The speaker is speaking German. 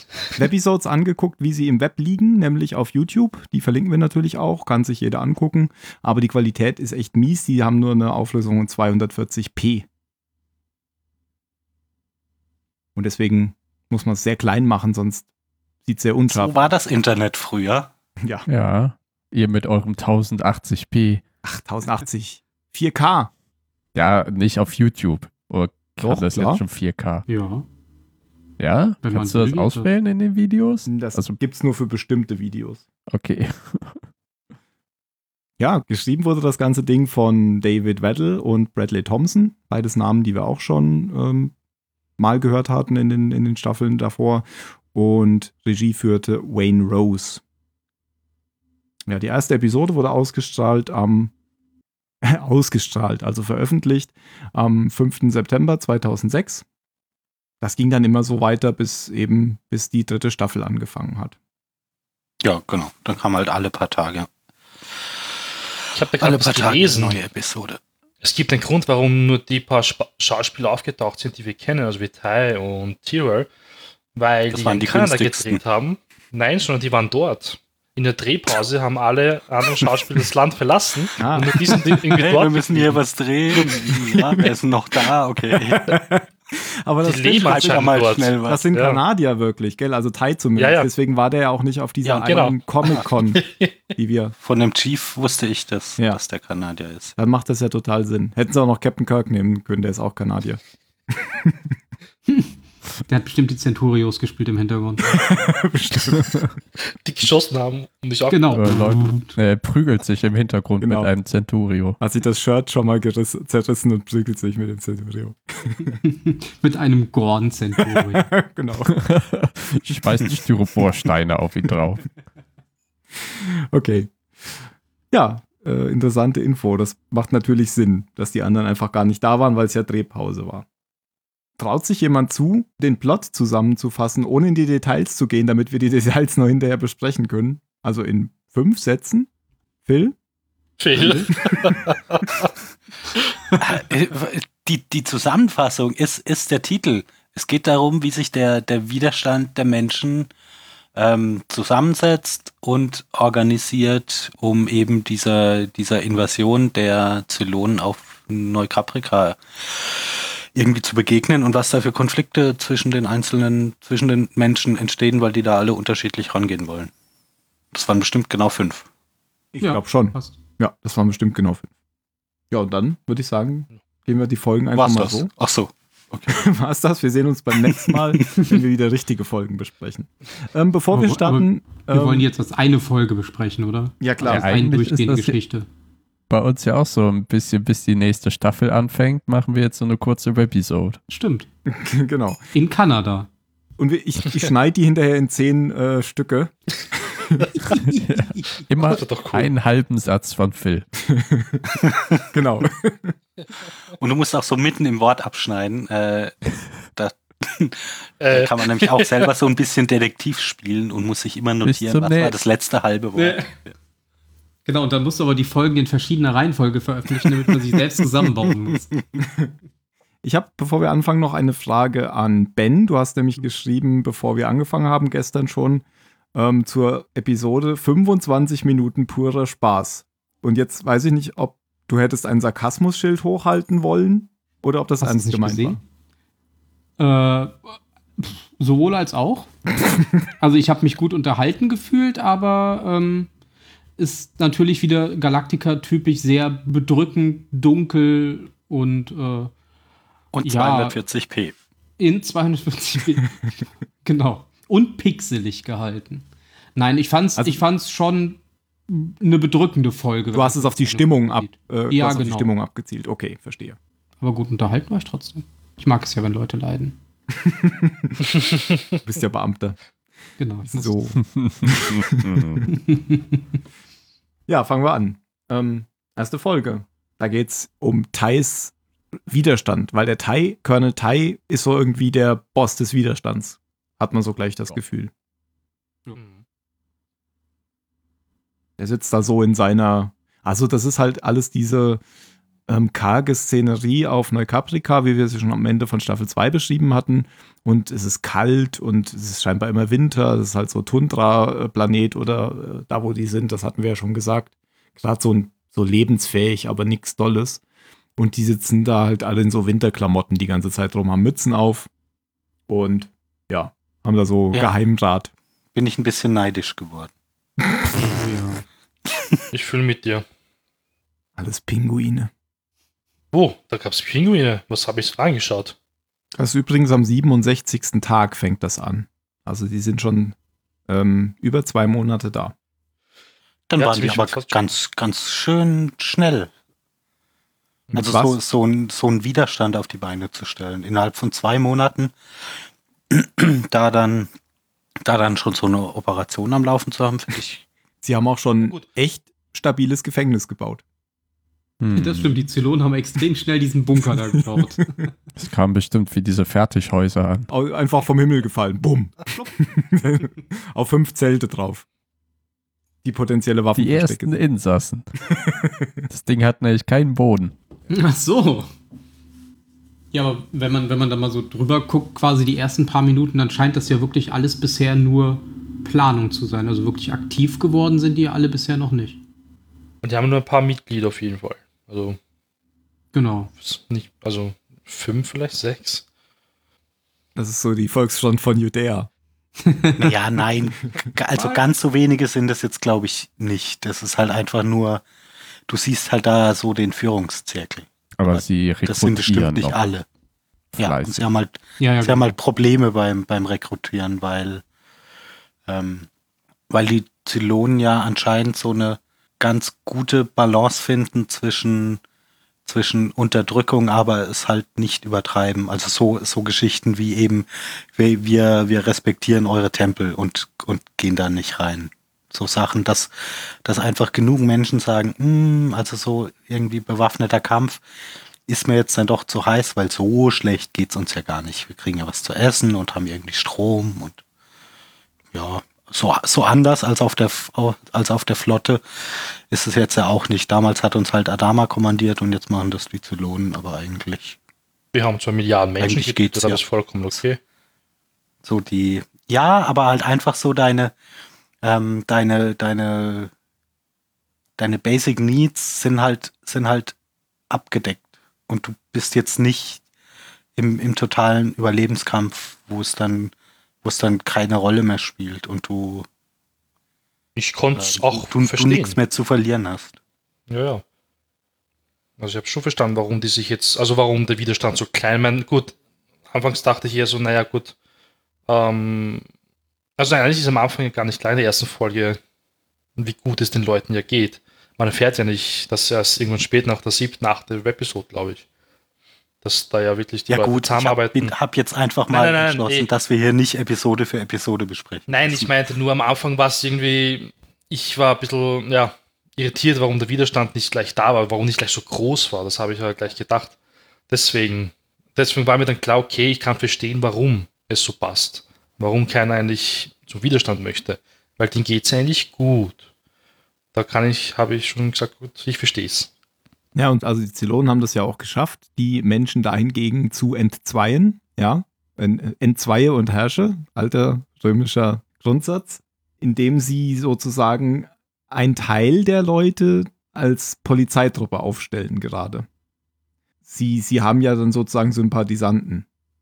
Webisodes angeguckt, wie sie im Web liegen, nämlich auf YouTube. Die verlinken wir natürlich auch, kann sich jeder angucken. Aber die Qualität ist echt mies. Die haben nur eine Auflösung von 240p. Und deswegen muss man es sehr klein machen, sonst sieht es sehr unscharf. So war das Internet früher. Ja, Ja. Ihr mit eurem 1080p. 8080, 4K. Ja, nicht auf YouTube. Oder kann Doch, das klar. jetzt schon 4K? Ja. Ja? Wenn man Kannst du das will, das- auswählen in den Videos? Das Also- gibt es nur für bestimmte Videos. Okay. Ja, geschrieben wurde das ganze Ding von David Weddle und Bradley Thompson. Beides Namen, die wir auch schon ähm, mal gehört hatten in den, in den Staffeln davor. Und Regie führte Wayne Rose. Ja, die erste Episode wurde ausgestrahlt am ausgestrahlt, also veröffentlicht am 5. September 2006. Das ging dann immer so weiter, bis eben bis die dritte Staffel angefangen hat. Ja, genau. Dann kam halt alle paar Tage. ich hab da gerade Alle paar was Tage eine gelesen. neue Episode. Es gibt einen Grund, warum nur die paar Spa Schauspieler aufgetaucht sind, die wir kennen, also wie Tai und Tyrell, weil Das die waren in die Kanada günstigsten. gedreht haben. Nein, sondern die waren dort. In der Drehpause haben alle anderen Schauspieler das Land verlassen Ah. und nur die sind irgendwie Hey, dort. wir müssen hier was drehen. Ja, wer ist denn noch da? Okay. Aber Die leben Schreib ja anscheinend mal dort. schnell Das was. sind Ja. Kanadier wirklich, gell? Also Thai zumindest. Ja, ja. Deswegen war der ja auch nicht auf dieser Ja, genau. einen Comic-Con, die wir. Von dem Chief wusste ich das, Ja. dass der Kanadier ist. Dann macht das ja total Sinn. Hätten sie auch noch Captain Kirk nehmen können, der ist auch Kanadier. Der hat bestimmt die Centurios gespielt im Hintergrund. die geschossen haben um und ich auch. Genau. Oder äh, Leute. Er prügelt sich im Hintergrund Genau. mit einem Centurio. Hat sich das Shirt schon mal geriss, zerrissen und prügelt sich mit dem Centurio. Mit einem Gordon Centurion. genau. Ich schmeiß die Styroporsteine auf ihn drauf. Okay. Ja, äh, interessante Info. Das macht natürlich Sinn, dass die anderen einfach gar nicht da waren, weil es ja Drehpause war. Traut sich jemand zu, den Plot zusammenzufassen, ohne in die Details zu gehen, damit wir die Details noch hinterher besprechen können? Also in fünf Sätzen? Phil? Phil. Äh, Die, die Zusammenfassung ist, ist der Titel. Es geht darum, wie sich der, der Widerstand der Menschen ähm, zusammensetzt und organisiert, um eben dieser, dieser Invasion der Zylonen auf Neukaprika irgendwie zu begegnen und was da für Konflikte zwischen den einzelnen, zwischen den Menschen entstehen, weil die da alle unterschiedlich rangehen wollen. Das waren bestimmt genau fünf. Ich Ja. glaube schon. Passt. Ja, das waren bestimmt genau fünf. Ja, und dann würde ich sagen, gehen wir die Folgen War's einfach mal das? so. Ach so. War's das? Wir sehen uns beim nächsten Mal, wenn wir wieder richtige Folgen besprechen. Ähm, bevor wir Aber- starten. Wir wollen ähm, jetzt das eine Folge besprechen, oder? Ja, klar. Also Ja, eine eigentlich ist durchgehende das hier- Geschichte. Bei uns ja auch so ein bisschen, bis die nächste Staffel anfängt, machen wir jetzt so eine kurze Webisode. Stimmt. genau. In Kanada. Und wir- ich, ich schneide die hinterher in zehn äh, Stücke. Immer Das wird doch cool. einen halben Satz von Phil. Genau. Und du musst auch so mitten im Wort abschneiden. Äh, da Äh, kann man nämlich auch selber so ein bisschen Detektiv spielen und muss sich immer notieren, zum was war nächsten- das letzte halbe Wort. Genau, und dann musst du aber die Folgen in verschiedener Reihenfolge veröffentlichen, damit man sie selbst zusammenbauen muss. Ich habe, bevor wir anfangen, noch eine Frage an Ben. Du hast nämlich geschrieben, bevor wir angefangen haben, gestern schon, ähm, zur Episode 25 Minuten purer Spaß. Und jetzt weiß ich nicht, ob du hättest ein Sarkasmusschild hochhalten wollen oder ob das Hast du es ernst nicht gemeint gesehen? Äh, pff, sowohl als auch. also ich habe mich gut unterhalten gefühlt, aber ähm, ist natürlich wieder Galactica-typisch sehr bedrückend, dunkel und äh, Und Ja. 240p. in 250 Bild. genau. Und pixelig gehalten. Nein, ich fand's, Also- ich fand's schon eine bedrückende Folge. war. Du hast es auf die Stimmung, ab, äh, du Ja, hast auf die genau. Stimmung abgezielt. Okay, verstehe. Aber gut unterhalten war ich trotzdem. Ich mag es ja, wenn Leute leiden. Du bist ja Beamter. Genau. So. Hm. Ja, fangen wir an. Ähm, erste Folge. Da geht's um Thais Widerstand, weil der Thai, Colonel Thai, ist so irgendwie der Boss des Widerstands. Hat man so gleich das Ja. Gefühl. Der sitzt da so in seiner. Also, das ist halt alles diese ähm, karge Szenerie auf Neukaprika, wie wir sie schon am Ende von Staffel 2 beschrieben hatten. Und es ist kalt und es ist scheinbar immer Winter. Das ist halt so Tundra-Planet oder äh, da, wo die sind, das hatten wir ja schon gesagt. Gerade so, ein- so lebensfähig, aber nichts Dolles. Und die sitzen da halt alle in so Winterklamotten die ganze Zeit rum, haben Mützen auf und ja, haben da so Ja. Geheimrat. Bin ich ein bisschen neidisch geworden. Ich fühle mit dir. Alles Pinguine. Oh, da gab es Pinguine. Was habe ich angeschaut? Das ist übrigens am 67. Tag fängt das an. Also die sind schon ähm, über zwei Monate da. Dann Ja, waren die ziemlich aber fast schon. ganz, ganz schön schnell. Also Was? so, so, ein, so einen Widerstand auf die Beine zu stellen. Innerhalb von zwei Monaten da dann, da dann schon so eine Operation am Laufen zu haben, finde ich. Sie haben auch schon Gut. echt stabiles Gefängnis gebaut. Hm. Das stimmt, die Zylonen haben extrem schnell diesen Bunker da gebaut. Das kam bestimmt wie diese Fertighäuser an. Au- Einfach vom Himmel gefallen. Bumm. Auf fünf Zelte drauf. Die potenzielle Waffen. Die ersten Insassen. das Ding hat nämlich keinen Boden. Ach so. Ja, aber wenn man, wenn man da mal so drüber guckt, quasi die ersten paar Minuten, dann scheint das ja wirklich alles bisher nur Planung zu sein. Also wirklich aktiv geworden sind die ja alle bisher noch nicht. Und die haben nur ein paar Mitglieder auf jeden Fall. Also, Genau. ist nicht, also fünf, vielleicht sechs. Das ist so die Volksfront von Judäa. Naja, nein. Also ganz so wenige sind es jetzt, glaube ich, nicht. Das ist halt einfach nur, du siehst halt da so den Führungszirkel. Aber sie Das sind bestimmt rekrutieren nicht noch alle. Ja, und sie fleißig. haben halt Ja, ja. Sie haben halt Probleme beim, beim Rekrutieren, weil, ähm, weil die Zylonen ja anscheinend so eine ganz gute Balance finden zwischen, zwischen Unterdrückung, aber es halt nicht übertreiben. Also so, so Geschichten wie eben, wir, wir, wir respektieren eure Tempel und, und gehen da nicht rein. So Sachen, dass, dass einfach genug Menschen sagen, "Hm, also so irgendwie bewaffneter Kampf, ist mir jetzt dann doch zu heiß, weil so schlecht geht's uns ja gar nicht. Wir kriegen ja was zu essen und haben irgendwie Strom und ja, so, so anders als auf der F- au- als auf der Flotte ist es jetzt ja auch nicht. Damals hat uns halt Adama kommandiert und jetzt machen das die Zylonen, aber eigentlich Wir haben zwei Milliarden Menschen. Eigentlich gibt, geht's, das ja. ist vollkommen okay. so die ja, aber halt einfach so deine ähm, deine deine deine Basic Needs sind halt sind halt abgedeckt und du bist jetzt nicht im, im totalen Überlebenskampf, wo es dann wo es dann keine Rolle mehr spielt und du Ich äh, konnte es auch du, du verstehen. nichts mehr zu verlieren hast. Ja, ja. Also ich habe schon verstanden, warum die sich jetzt, also warum der Widerstand so klein. Ich meine, gut, anfangs dachte ich eher so, naja, gut. Ähm, also nein, eigentlich ist am Anfang ja gar nicht klar in der ersten Folge, wie gut es den Leuten ja geht. Man erfährt ja nicht, dass erst irgendwann spät nach der siebten, achten Episode, glaube ich. Dass da ja wirklich die Ja Leute gut, ich habe zusammenarbeiten. hab jetzt einfach Nein, mal nein, nein, entschlossen, nee. dass wir hier nicht Episode für Episode besprechen. Nein, ich meinte nur am Anfang war es irgendwie, ich war ein bisschen, ja, irritiert, warum der Widerstand nicht gleich da war, warum nicht gleich so groß war. Das habe ich halt gleich gedacht. Deswegen, deswegen war mir dann klar, okay, ich kann verstehen, warum es so passt. Warum keiner eigentlich zum Widerstand möchte. Weil denen geht es eigentlich gut. Da kann ich, habe ich schon gesagt, gut, ich verstehe es. Ja, und also die Zylonen haben das ja auch geschafft, die Menschen dahingegen zu entzweien. Ja, En- entzweie und herrsche, alter römischer Grundsatz, indem sie sozusagen einen Teil der Leute als Polizeitruppe aufstellen gerade. Sie, sie haben ja dann sozusagen Sympathisanten.